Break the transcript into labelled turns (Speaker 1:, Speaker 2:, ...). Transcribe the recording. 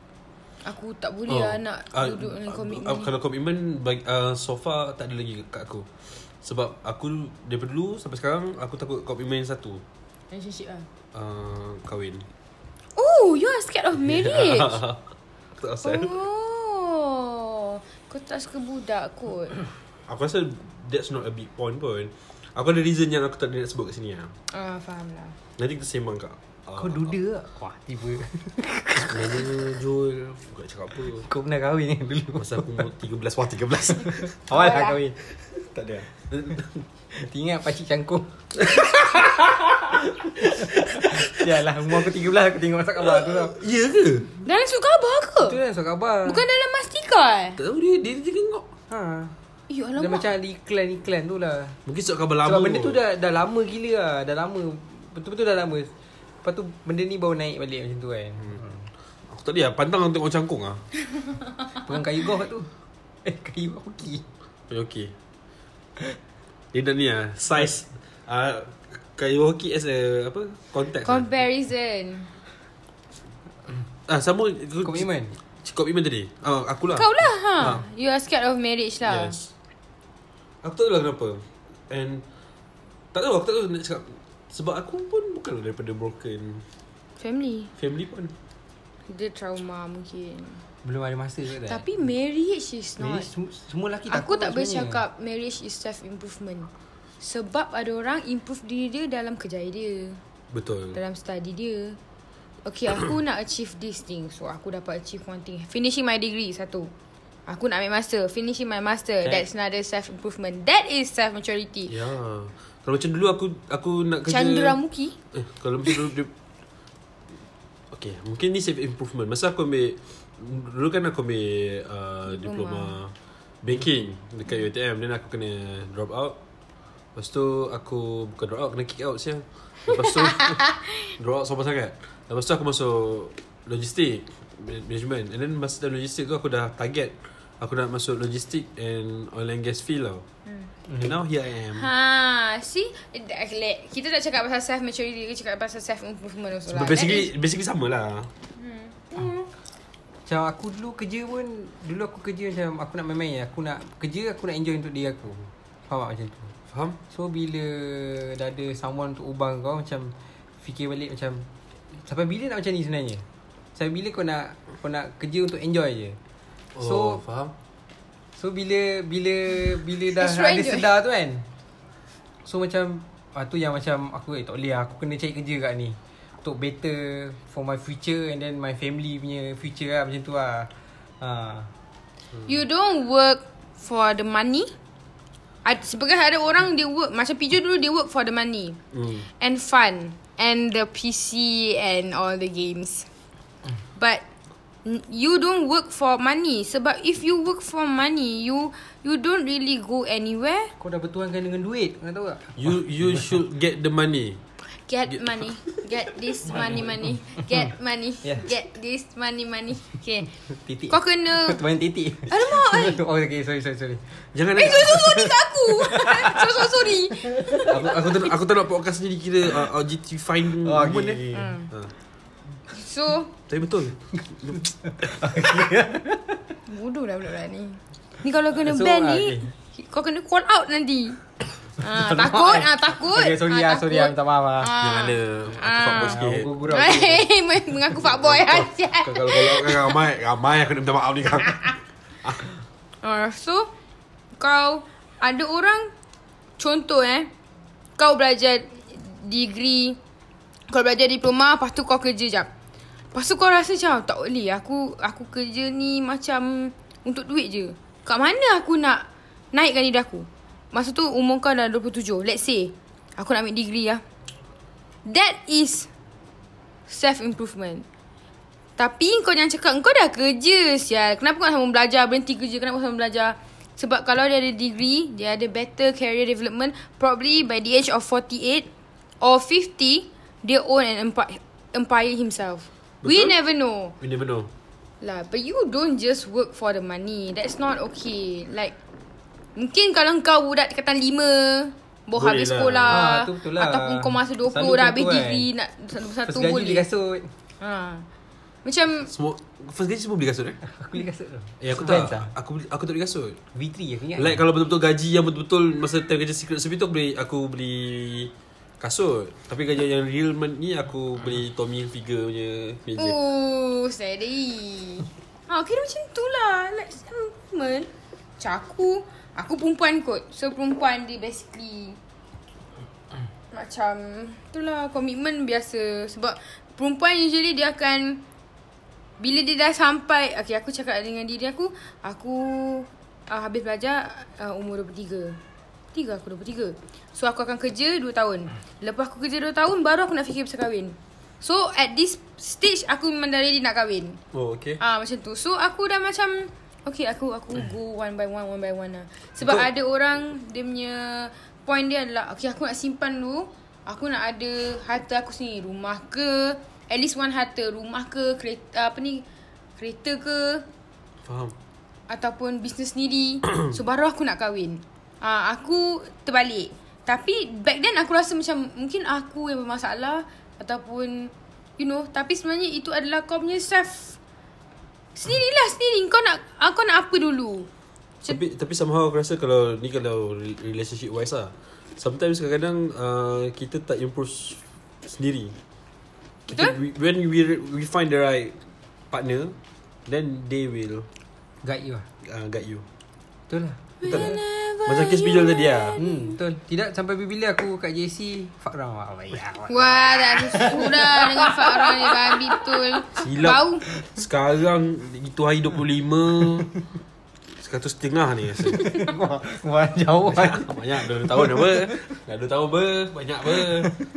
Speaker 1: aku tak boleh lah nak
Speaker 2: Ah,
Speaker 1: duduk dengan
Speaker 2: ah,
Speaker 1: komitmen
Speaker 2: ah,
Speaker 1: ni
Speaker 2: Kalau komitmen bagi, uh, So far tak ada lagi kat aku Sebab aku Daripada dulu sampai sekarang Aku takut komitmen satu
Speaker 1: relationship lah
Speaker 2: uh, Kahwin
Speaker 1: oh you are scared of marriage
Speaker 2: Aku tak rasa
Speaker 1: oh kau tak suka budak kot
Speaker 2: Aku rasa That's not a big point pun Aku ada reason yang aku tak nak sebut kat sini lah
Speaker 1: ah faham lah
Speaker 2: Nanti kita sembang Ah, kat
Speaker 3: Kau duda tak? Wah tiba
Speaker 2: Mana Jul Aku nak cakap apa
Speaker 3: Kau pernah kahwin ni dulu
Speaker 2: Masa aku umur 13 Wah 13
Speaker 3: Awal lah kahwin
Speaker 2: Tak
Speaker 3: lah.
Speaker 2: ada
Speaker 3: Ingat pakcik cangkung Yalah lah, umur aku 13 aku tengok masak khabar tu tau
Speaker 2: Ya ke?
Speaker 1: dalam suka khabar ke?
Speaker 3: Tu kan surat khabar
Speaker 1: bukan dalam mastika eh?
Speaker 2: Tak tahu dia Dia dia tengok
Speaker 3: Ha
Speaker 1: Eh,
Speaker 3: Dia
Speaker 1: alamak
Speaker 3: macam ada iklan-iklan tu lah
Speaker 2: Mungkin surat khabar lama
Speaker 3: Sebab benda tu dah, dah lama gila lah Dah lama Betul-betul dah lama Lepas tu benda ni baru naik balik macam tu kan hmm.
Speaker 2: Aku tak ada lah Pantang aku tengok cangkung lah
Speaker 3: Pegang kayu golf kat tu Eh kayu hoki
Speaker 2: Okey Dia dah ni lah Size uh, Kayu hoki as a Apa Contact lah.
Speaker 1: comparison
Speaker 2: Ah sama aku-
Speaker 3: Komitmen
Speaker 2: c- Komitmen tadi ah, Aku lah
Speaker 1: kau lah ha? you are scared of marriage lah
Speaker 2: Yes Aku tak tahu lah kenapa And Tak tahu aku tak tahu nak cakap Sebab aku pun bukan daripada broken
Speaker 1: family
Speaker 2: Family pun
Speaker 1: dia trauma mungkin
Speaker 3: Belum ada masa ke dah
Speaker 1: Tapi marriage is not.
Speaker 3: Marriage, sem- Semua lelaki
Speaker 1: Aku tak boleh
Speaker 3: sebenarnya.
Speaker 1: cakap marriage is self improvement. Sebab ada orang improve diri dia dalam kerjaya dia,
Speaker 2: Betul
Speaker 1: dalam study dia. Okay, aku nak achieve this thing. So aku dapat achieve one thing. Finishing my degree satu. Aku nak ambil master, finishing my master.
Speaker 3: That-
Speaker 1: That's another self improvement. That is self maturity.
Speaker 2: Ya Kalau macam dulu aku Aku nak kerja
Speaker 1: Chandramuki.
Speaker 2: Eh, kalau macam dulu dia... Okay, mungkin ni self improvement. Masa aku ambil dulu kan aku ambil uh, diploma banking dekat UTM then aku kena drop out. Lepas tu aku bukan drop out kena kick out siang. Lepas tu drop out sopan sangat. Lepas tu aku masuk logistik man- management and then masa dalam logistik tu aku dah target aku nak masuk logistik and oil and gas field tau. And now here I am.
Speaker 1: Ha, see? Dah- like, Kita tak cakap pasal self maturity, kita cakap pasal self improvement also lah.
Speaker 2: But basically basically sama lah.
Speaker 3: Macam aku dulu kerja pun Dulu aku kerja macam Aku nak main-main Aku nak kerja Aku nak enjoy untuk diri aku Faham tak macam tu
Speaker 2: Faham?
Speaker 3: So bila Dah ada someone untuk ubang kau Macam Fikir balik macam Sampai bila nak macam ni sebenarnya Sampai bila kau nak Kau nak kerja untuk enjoy je
Speaker 2: Oh,
Speaker 3: So
Speaker 2: faham.
Speaker 3: So bila Bila Bila dah
Speaker 1: Extra
Speaker 3: ada
Speaker 1: enjoy.
Speaker 3: sedar tu kan So macam ah, Tu yang macam Aku eh tak boleh lah. Aku kena cari kerja kat ni Untuk better For my future And then my family punya future lah Macam tu lah ha.
Speaker 1: You don't work for the money. Ad, sebagai ada orang dia work macam Pijo dulu dia work for the money
Speaker 2: Hmm.
Speaker 1: and fun and the PC and all the games. But n- you don't work for money sebab if you work for money you you don't really go anywhere.
Speaker 3: Kau dah bertuankan dengan duit Kau tahu tak
Speaker 2: You you should get the money.
Speaker 1: Get money. Get this money money. Get money.
Speaker 3: Yeah.
Speaker 1: Get this money money. Okay.
Speaker 3: Titik
Speaker 1: Kau kena
Speaker 3: Kau main titik
Speaker 1: Alamak, eh.
Speaker 3: Oh okay sorry sorry sorry
Speaker 2: Jangan
Speaker 1: Eh, so so sorry kat aku. so so sorry.
Speaker 2: aku aku tak, aku tak nak podcast ni dikira uh, LGBT fine
Speaker 3: Oh,
Speaker 2: woman
Speaker 3: okay,
Speaker 2: eh.
Speaker 3: okay.
Speaker 1: Hmm.
Speaker 2: Ha.
Speaker 1: So
Speaker 2: Tapi betul.
Speaker 1: Bodoh lah budak-budak ni Ni kalau kena so,
Speaker 3: So,
Speaker 1: ban
Speaker 3: ah,
Speaker 1: ni
Speaker 3: okay.
Speaker 1: Kau kena call out nanti ha,
Speaker 3: Alamak.
Speaker 1: Takut ah, Takut
Speaker 3: eh? Okay, sorry
Speaker 1: Ah,
Speaker 3: lah, sorry lah.
Speaker 1: takut.
Speaker 3: Minta maaf lah.
Speaker 1: Ah.
Speaker 2: Jangan ada Aku
Speaker 1: Ah.
Speaker 2: fuckboy
Speaker 3: Ah,
Speaker 2: sikit
Speaker 3: gurau-gurau.
Speaker 1: Hei, Mengaku fuckboy Asyik
Speaker 2: Kau kalau kalau kau ramai Ramai aku nak minta maaf ni kang
Speaker 1: Ah, so kau ada orang contoh eh kau belajar degree kau belajar diploma lepas tu kau kerja jap. Lepas tu kau rasa macam tak boleh aku aku kerja ni macam untuk duit je. Kat mana aku nak naikkan diri aku? Masa tu umur kau dah 27. Let's say aku nak ambil degree lah. That is self improvement. Tapi kau jangan cakap kau dah kerja sial. Kenapa kau nak sambung belajar, berhenti kerja, kenapa kau sambung belajar? Sebab kalau dia ada degree, dia ada better career development, probably by the age of 48 or 50, dia own an empire, empire himself. Betul? We
Speaker 2: Betul.
Speaker 1: never know.
Speaker 2: We never know
Speaker 1: Lah, but you don't just work for the money. That's not okay. Like, mungkin kalau kau budak tingkatan 5, baru
Speaker 2: Boleh
Speaker 1: habis
Speaker 2: lah.
Speaker 1: sekolah.
Speaker 3: Ah, tu betul lah.
Speaker 1: Ataupun kau masa 20
Speaker 3: Selalu
Speaker 1: dah habis
Speaker 3: macam tu kan.
Speaker 1: degree, nak
Speaker 3: First
Speaker 1: satu
Speaker 3: gaji
Speaker 1: boleh.
Speaker 3: beli kasut.
Speaker 1: Ha. Macam
Speaker 2: Semua First gaji semua beli kasut eh
Speaker 3: Aku beli kasut tu.
Speaker 2: Eh aku
Speaker 3: Vans
Speaker 2: tak
Speaker 3: lah.
Speaker 2: Aku beli- aku tak beli kasut
Speaker 3: V3 aku ingat.
Speaker 2: Like kalau betul-betul gaji yang betul-betul Masa time kerja secret service tu aku beli Aku beli kasut Tapi gaji yang real man ni Aku beli Tommy Hilfiger punya meja
Speaker 1: Oh, steady. Ha, kira macam tu lah. Like, woman. Macam aku, aku perempuan kot. So, perempuan dia basically macam tu lah komitmen biasa. Sebab perempuan usually dia akan bila dia dah sampai Okay aku cakap dengan diri aku Aku uh, Habis belajar uh, Umur 23 Tiga aku 23 So aku akan kerja 2 tahun Lepas aku kerja 2 tahun Baru aku nak fikir pasal kahwin So at this stage Aku memang dah ready nak kahwin
Speaker 2: Oh okay
Speaker 1: Ah macam tu So aku dah macam Okay aku aku go one by one One by one lah Sebab ada
Speaker 2: Betul.
Speaker 1: orang Dia punya Point dia adalah Okay aku nak simpan dulu Aku nak ada Harta aku sendiri Rumah ke At least one harta Rumah ke kereta, Apa ni Kereta ke
Speaker 2: Faham
Speaker 1: Ataupun bisnes sendiri So baru aku nak kahwin Ah Aku terbalik Tapi back then aku rasa macam Mungkin aku yang bermasalah Ataupun You know Tapi sebenarnya itu adalah kau punya self Sendirilah sendiri Kau nak ah, Kau nak apa dulu Macam-
Speaker 2: Tapi tapi somehow aku rasa kalau ni kalau re- relationship wise lah sometimes kadang-kadang uh, kita tak improve s- sendiri. Kita, we, when we re- we find the right partner then they will
Speaker 3: Guide you lah.
Speaker 2: uh, guide you.
Speaker 3: Betul lah.
Speaker 2: Betul tak? Macam kes bijal tadi lah.
Speaker 3: Hmm, betul. Tidak sampai bila aku kat JC Fakram lah. Oh, ya.
Speaker 1: Wah dah ada surah Dengan Farah ni babi betul
Speaker 2: Silap.
Speaker 1: Bau
Speaker 2: Sekarang itu hari 25 Seratus setengah ni rasa
Speaker 3: Wah, wah, jauh.
Speaker 2: Banyak dah 2 tahun apa Dah 2 tahun apa Banyak apa